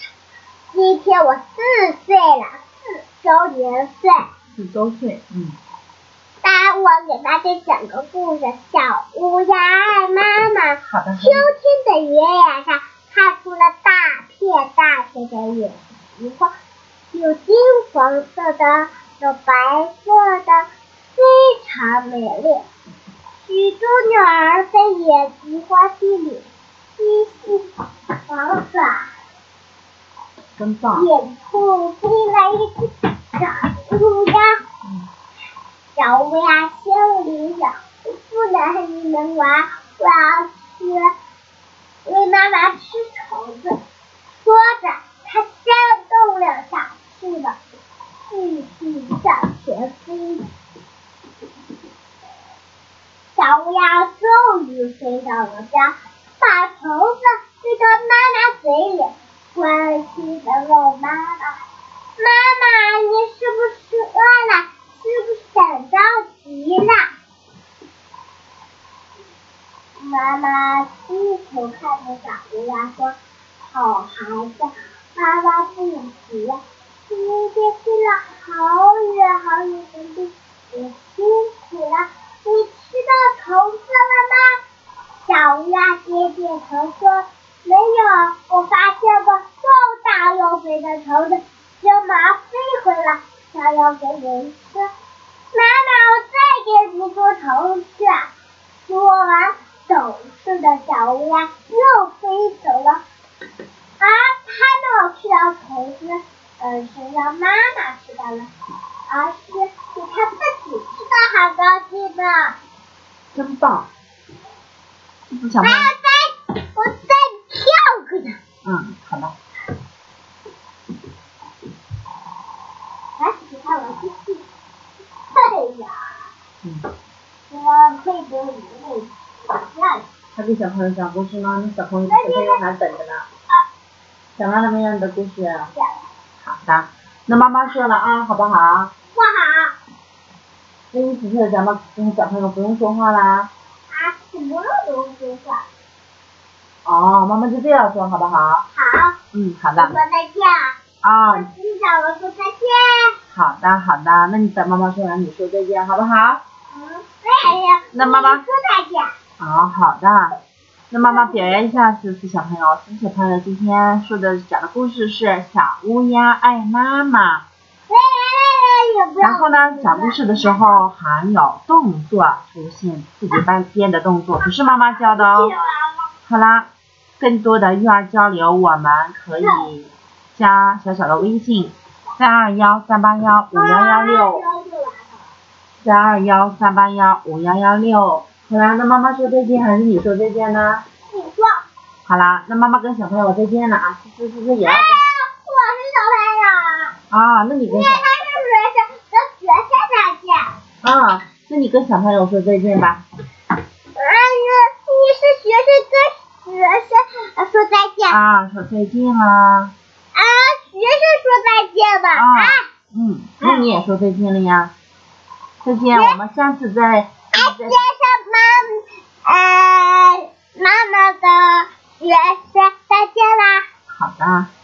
今天我四岁了，四周年岁。四周岁，嗯，那我给大家讲个故事：小乌鸦爱妈妈。好的，好秋天的的原野上看出了大片大片的野菊花，有金黄色的，有白色的，非常美丽。许多鸟儿在野菊花地里嬉戏玩耍，真棒，远处飞来一只小乌鸦，嗯，小乌鸦心里想：不能和你们玩，我要去为妈妈吃虫子。说着，它扇动两下翅膀，继续向前飞。小乌鸦终于飞到了家，把虫子飞到妈妈嘴里，关心的问妈妈：“妈妈，你是不是饿了？是不是等着急了？”妈妈低头看着小乌鸦说：“好孩子，妈妈不急，今天飞了好远好远的路，你辛苦了。你吃到虫子了吗？”小乌鸦点点头说：“没有，我发现过又大又肥的虫子，就忙飞回来，想要给人吃。妈妈，我再给你捉虫子。”说完，懂事的小乌鸦又飞走了。而它没有吃到虫子，而是让妈妈吃到了，而是比它自己吃的还高兴呢。真棒，是不是小还猫要？再，我再跳个呀！嗯，好的，来，哎你看我继续。哎呀，嗯，我配得你配不上。他给小朋友讲故事呢，那小朋友小朋友还等着呢，讲完了没有你的故事？啊好的，那妈妈说了啊，好不好？不好那你几岁了？咱们跟小朋友不用说话啦。啊，什么都不话。哦，妈妈就这样说，好不好？好，嗯，好我的。再见。啊、我听到我说再见。好的，好的。那你等妈妈说完，你说再见，好不好？嗯，对呀。那妈妈你说再见。好好的，那妈妈表扬一下四岁小朋友。四岁小朋友今天说的讲的故事是《小乌鸦爱妈妈》，然然后呢，讲故事的时候还有动作出现，自己班编的动作，不是妈妈教的哦。好啦，更多的育儿交流，我们可以加小小的微信：三二幺三八幺五幺幺六。三二幺三八幺五幺幺六。好啦，那妈妈说再见还是你说再见呢？你说，好啦，那妈妈跟小朋友再见了啊，思思思思也要哎呀，我是小朋友，啊，那你因跟为小他是学生，跟学生再见。啊，那你跟小朋友说再见吧。哎呀，你是学生跟学生说再见，啊，啊，说再见啦。学生说再见吧，啊啊，，嗯，那你也说再见了呀。再见，我们下次再还再接上妈，呃，妈妈的学生再见啦。好的。